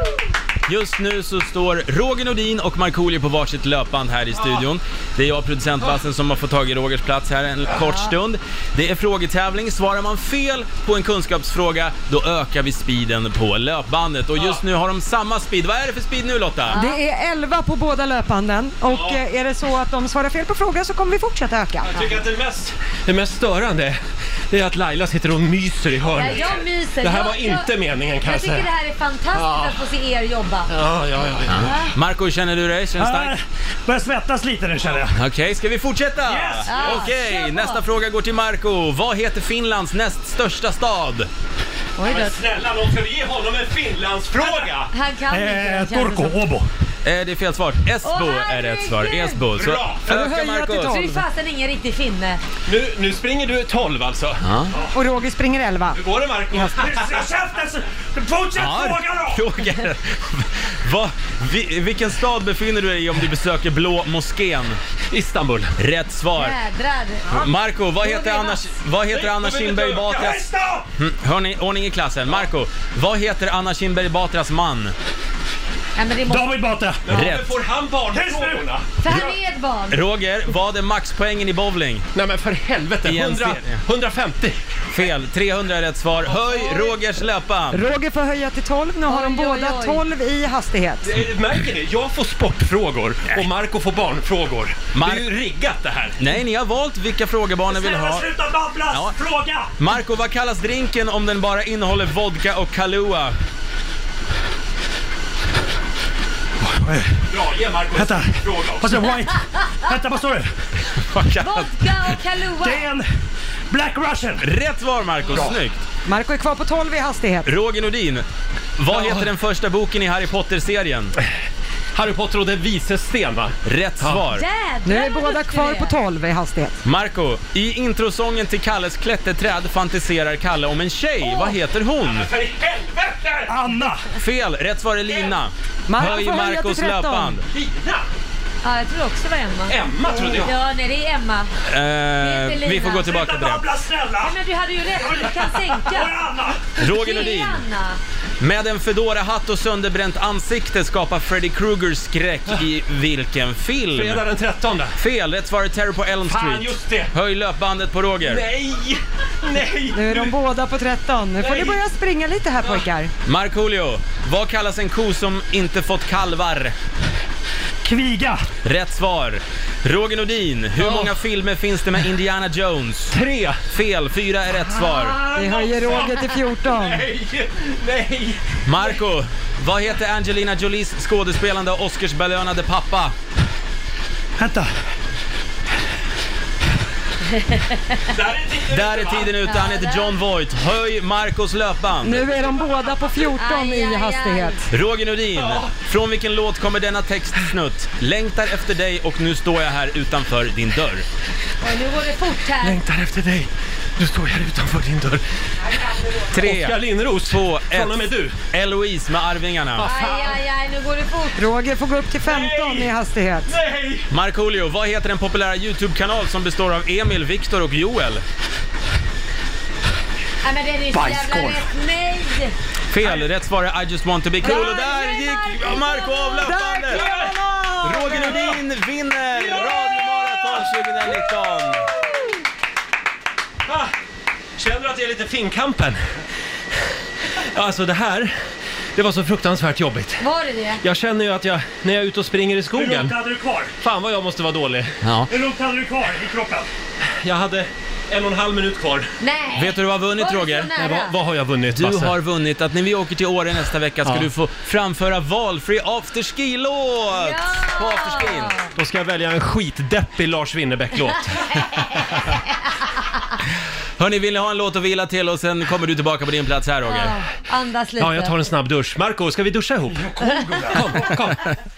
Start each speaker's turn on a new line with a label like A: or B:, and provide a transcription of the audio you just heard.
A: Just nu så står Roger Nordin och Markoolio på varsitt löpband här i studion. Det är jag, producent Bassen, som har fått tag i Rogers plats här en kort stund. Det är frågetävling. Svarar man fel på en kunskapsfråga, då ökar vi speeden på löpbandet. Och just nu har de samma speed. Vad är det för speed nu Lotta?
B: Det är 11 på båda löpanden och eh, är det så att de svarar fel på frågan så kommer vi fortsätta öka.
C: Jag tycker att det mest, det mest störande det är att Laila sitter och myser i
D: Ja,
C: hörnet.
D: jag myser.
C: Det här
D: Jag-
C: var inte
D: jag,
C: meningen kan
D: Jag
C: jag
D: tycker det
C: säga.
D: här är fantastiskt att få se er jobba.
C: Ja, ja, ja. ja.
A: Marco, hur känner du dig? Känns starkt?
E: Ah, Börjar svettas lite nu känner jag.
A: Okej, ska vi fortsätta?
E: Yes!
D: Ja,
A: Okej,
D: kör på.
A: nästa fråga går till Marco. Vad heter Finlands näst största stad?
D: Oj då.
C: Snälla någon för ge honom en Finlandsfråga!
D: Han kan inte.
E: Eh,
D: det känns
E: Turku,
D: som.
E: Åbo.
A: Eh, det är fel svar. Esbo
D: Åh,
A: är rätt svar.
D: herregud!
A: Esbo. Så
C: Bra!
B: Då
A: ökar
B: höjer jag till
A: Marco.
B: tolv.
D: Du är fasen ingen riktig finne.
C: Nu, nu springer du 12 alltså.
B: Och Roger springer 11.
C: Hur går det Marco?
E: Käften! Fortsätt
A: Ja,
E: fråga då!
A: Roger. Va, vi, vilken stad befinner du dig i om du besöker Blå moskén?
C: Istanbul.
A: Rätt svar.
D: Jädrar.
A: Marco, vad heter
D: Roger,
A: Anna, vad heter Anna Kinberg Batras...
E: Stopp!
A: Mm, Hörni, ordning i klassen. Marco, vad heter Anna Kinberg Batras man?
D: Nej, men det måste...
E: David Batra.
A: Rätt.
C: Får han barnfrågorna?
D: För han är ett barn.
A: Roger, vad är maxpoängen i bowling?
C: Nej men för helvete,
A: I en
C: 100,
A: serie.
C: 150!
A: Fel. 300 är rätt svar. Höj Rogers löpband.
B: Roger får höja till 12. Nu har de båda 12 i hastighet.
C: Eh, Märker ni? Jag får sportfrågor och Marco får barnfrågor. Det är ju riggat det här.
A: Nej, ni har valt vilka frågor barnen vill ha.
E: babblas!
A: Ja.
E: Fråga!
A: Marco, vad kallas drinken om den bara innehåller vodka och Kahlua?
C: Bra, ge Marco
E: Vänta. Vad sa du? White? Vänta, vad står det?
D: Vodka och Kahlua.
E: Det är en Black Russian!
A: Rätt svar Marco, snyggt!
B: Marco är kvar på 12 i hastighet.
A: Roger Nordin, vad heter den första boken i Harry Potter-serien?
C: Harry Potter och den vises sten va?
A: Rätt svar!
B: Nu är båda kvar på 12 i hastighet.
A: Marco, i introsången till Kalles klätterträd fantiserar Kalle om en tjej. Vad heter hon?
E: För i helvete! Anna!
A: Fel! Rätt svar är Lina.
D: Marco
A: Höj
D: får höja till
A: Marcos
D: 13.
A: löpband.
C: Lina!
D: Ja, jag tror också det var Emma.
C: Emma trodde jag.
D: Ja, nej det är Emma.
A: Eh,
D: heter Lina.
A: vi får gå tillbaka till det.
D: Nej, men du hade ju rätt, du kan sänka.
A: Roger
D: Det är
A: Nordin.
D: Anna.
A: Med en Fedora-hatt och sönderbränt ansikte skapar Freddy Krueger skräck i vilken film?
C: Fredag den 13.
A: Fel! Rätt svar är Terror på Elm Street.
C: Fan, just det.
A: Höj löpbandet på Roger.
C: Nej! Nej!
B: Nu är de båda på 13. Nu får ni
C: Nej.
B: börja springa lite här pojkar.
A: Markoolio, vad kallas en ko som inte fått kalvar?
E: Kviga!
A: Rätt svar. Roger Nordin, hur många filmer finns det med Indiana Jones?
C: Tre!
A: Fel, fyra är rätt svar.
B: Vi höjer Roger till 14.
C: Nej! Nej!
A: Marco, vad heter Angelina Jolies skådespelande och Oscarsbelönade pappa?
E: Vänta.
C: Där är tiden
A: Där är
C: ute, va?
A: tiden ute, han heter John Voight. Höj Marcos löpband.
B: Nu är de båda på 14
D: Aj, aj,
B: i
D: aj.
B: hastighet.
A: Roger Nordin, från vilken låt kommer denna textsnutt? Längtar efter dig och nu står jag här utanför din dörr.
D: Oj, nu går det fort här.
C: Längtar efter dig. Nu står jag utanför din dörr.
A: Tre,
C: Oskar Linnros.
A: två,
C: Från och med
A: ett.
C: du.
A: Eloise med
D: Aj,
A: Arvingarna.
D: aj, aj, nu går det fort.
B: Roger får gå upp till 15 i hastighet.
C: Nej!
A: Markoolio, vad heter den populära YouTube-kanal som består av Emil, Viktor och Joel?
D: Nej, men det är ju så jävla rätt. Nej!
A: Fel, rätt svar är I just want to be cool och där gick Marco av löpbandet! Roger Nordin vinner Radiomaraton 2019!
C: Ah, känner du att jag är lite Finnkampen? Alltså det här, det var så fruktansvärt jobbigt.
D: Var det det?
C: Jag känner ju att jag, när jag är ute och springer i
E: Hur långt
C: skogen,
E: hade du kvar?
C: fan vad jag måste vara dålig.
A: Ja.
E: Hur långt hade du kvar i kroppen?
C: Jag hade en och en halv minut kvar.
D: Nej!
A: Vet du vad du har vunnit
D: Var det så
A: Roger?
D: nära?
C: Nej, vad, vad har jag vunnit
A: Du
C: Basse?
A: har vunnit att när vi åker till Åre nästa vecka ska
C: Ja.
A: du få framföra valfri afterski-låt! På afterskin!
C: Då ska jag välja en skitdeppig Lars Winnerbäck-låt.
A: Hörni, vill ni ha en låt att vila till och sen kommer du tillbaka på din plats här Roger?
D: Ja, Andas lite.
C: Ja, jag tar en snabb dusch. Marco, ska vi duscha ihop? Kom, kom.